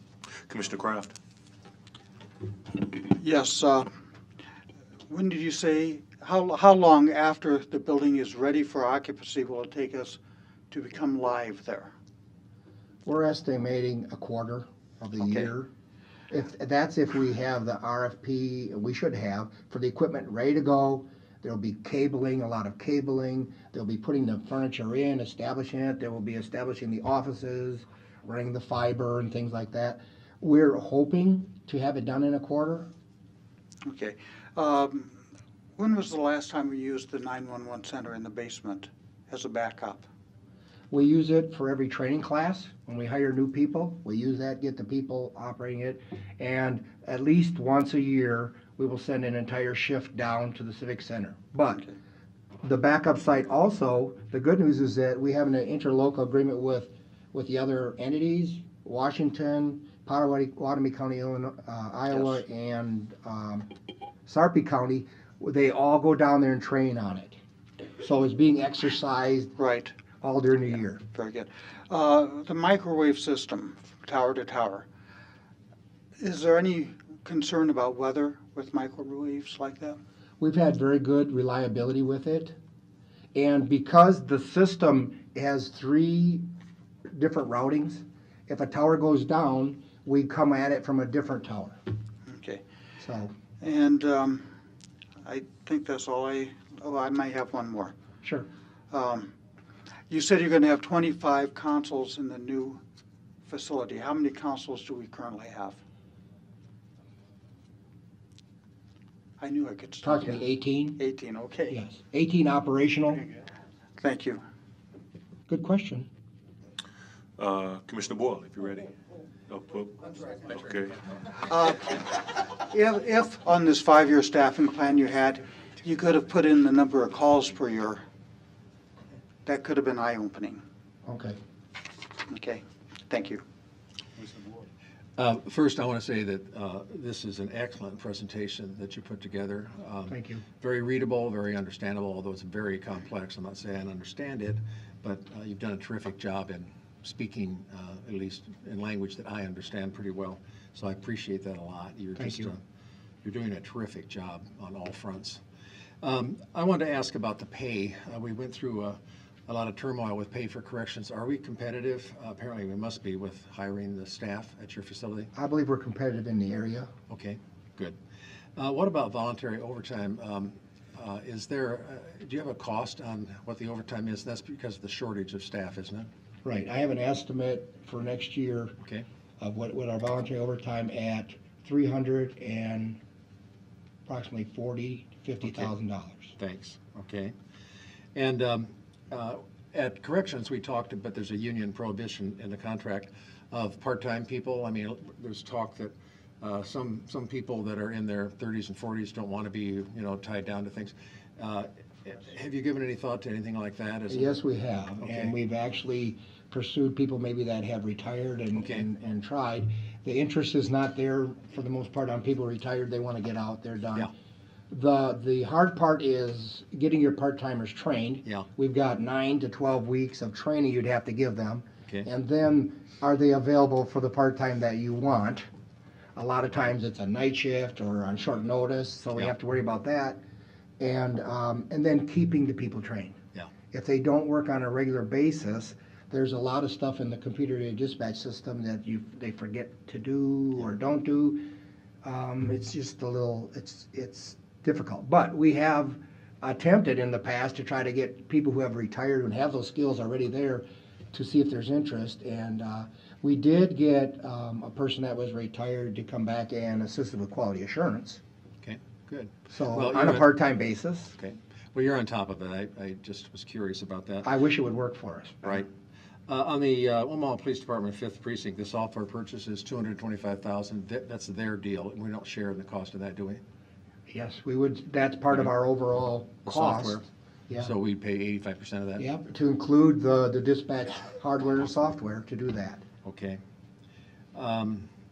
Commissioner Kraft? Yes, uh, when did you say, how, how long after the building is ready for occupancy will it take us to become live there? We're estimating a quarter of the Okay. year. If, that's if we have the RFP, and we should have, for the equipment ready to go. There'll be cabling, a lot of cabling. They'll be putting the furniture in, establishing it. They will be establishing the offices, running the fiber and things like that. We're hoping to have it done in a quarter. Okay. Um, When was the last time we used the 911 center in the basement as a backup? We use it for every training class. When we hire new people, we use that, get the people operating it. And at least once a year, we will send an entire shift down to the Civic Center. But Okay. the backup site also, the good news is that we have an interlocal agreement with, with the other entities, Washington, Potawatomi Potawatomi County, Illinois, uh, Iowa, and um, Sarpy County. They all go down there and train on it. So it's being exercised Right, all during the year. very good. Uh, The microwave system, tower to tower, is there any concern about weather with microwaves like that? We've had very good reliability with it. And because the system has three different routings, if a tower goes down, we come at it from a different tower. Okay. So, And um, I think that's all I, oh, I may have one more. sure. Um, You said you're going to have 25 consoles in the new facility. How many consoles do we currently have? I knew I could start. Approximately 18? 18, okay. Yes. 18 operational? Thank you. Good question. Uh, Commissioner Boyle, if you're ready. Oh, po- Okay. Uh, If, if on this five-year staffing plan you had, you could have put in the number of calls per year, that could have been eye-opening. Okay. Okay, thank you. Uh, First, I want to say that uh, this is an excellent presentation that you put together. Um, Thank you. Very readable, very understandable, although it's very complex. I'm not saying I understand it, but uh, you've done a terrific job in speaking, uh, at least in language that I understand pretty well. So I appreciate that a lot. You're Thank just, you. uh, you're doing a terrific job on all fronts. Um, I wanted to ask about the pay. Uh, We went through a a lot of turmoil with pay for corrections. Are we competitive? Uh, Apparently, we must be with hiring the staff at your facility. I believe we're competitive in the area. Okay, good. Uh, What about voluntary overtime? Um, uh, Is there, uh, do you have a cost on what the overtime is? That's because of the shortage of staff, isn't it? Right. I have an estimate for next year Okay, of what, what our voluntary overtime at 300 and approximately 40, dollars. thanks, okay. And um, uh, at corrections, we talked, but there's a union prohibition in the contract of part-time people. I mean, there's talk that uh, some, some people that are in their 30s and 40s don't want to be, you know, tied down to things. Uh, Have you given any thought to anything like that? Is it- Yes, we have, Okay. and we've actually pursued people maybe that have retired and, Okay. and, and tried. The interest is not there for the most part on people retired, they wanna get out, they're Yeah. done. The, the hard part is getting your part-timers trained. Yeah. We've got nine to twelve weeks of training you'd have to give them. Okay. And then, are they available for the part-time that you want? A lot of times it's a night shift or on short notice, so we Yeah. have to worry about that. And, um, and then keeping the people trained Yeah. if they don't work on a regular basis, there's a lot of stuff in the computer aided dispatch system that you, they forget to do or don't do. Um, it's just a little, it's, it's difficult, but we have attempted in the past to try to get people who have retired and have those skills already there to see if there's interest, and, uh, we did get, um, a person that was retired to come back and assist with quality assurance, Okay, good. so, Well, on a you're a- part-time basis, Okay, well, you're on top of it. I, I just was curious about that. I wish it would work for us. Right. Uh, on the, uh, Omaha Police Department, Fifth Precinct, the software purchase is two hundred twenty-five thousand. That, that's their deal. We don't share in the cost of that, do we? Yes, we would, that's part of our overall The cost. software. Yeah. So we pay eighty-five percent of that? Yep, to include the, the dispatch hardware and software to do that. Okay. Um,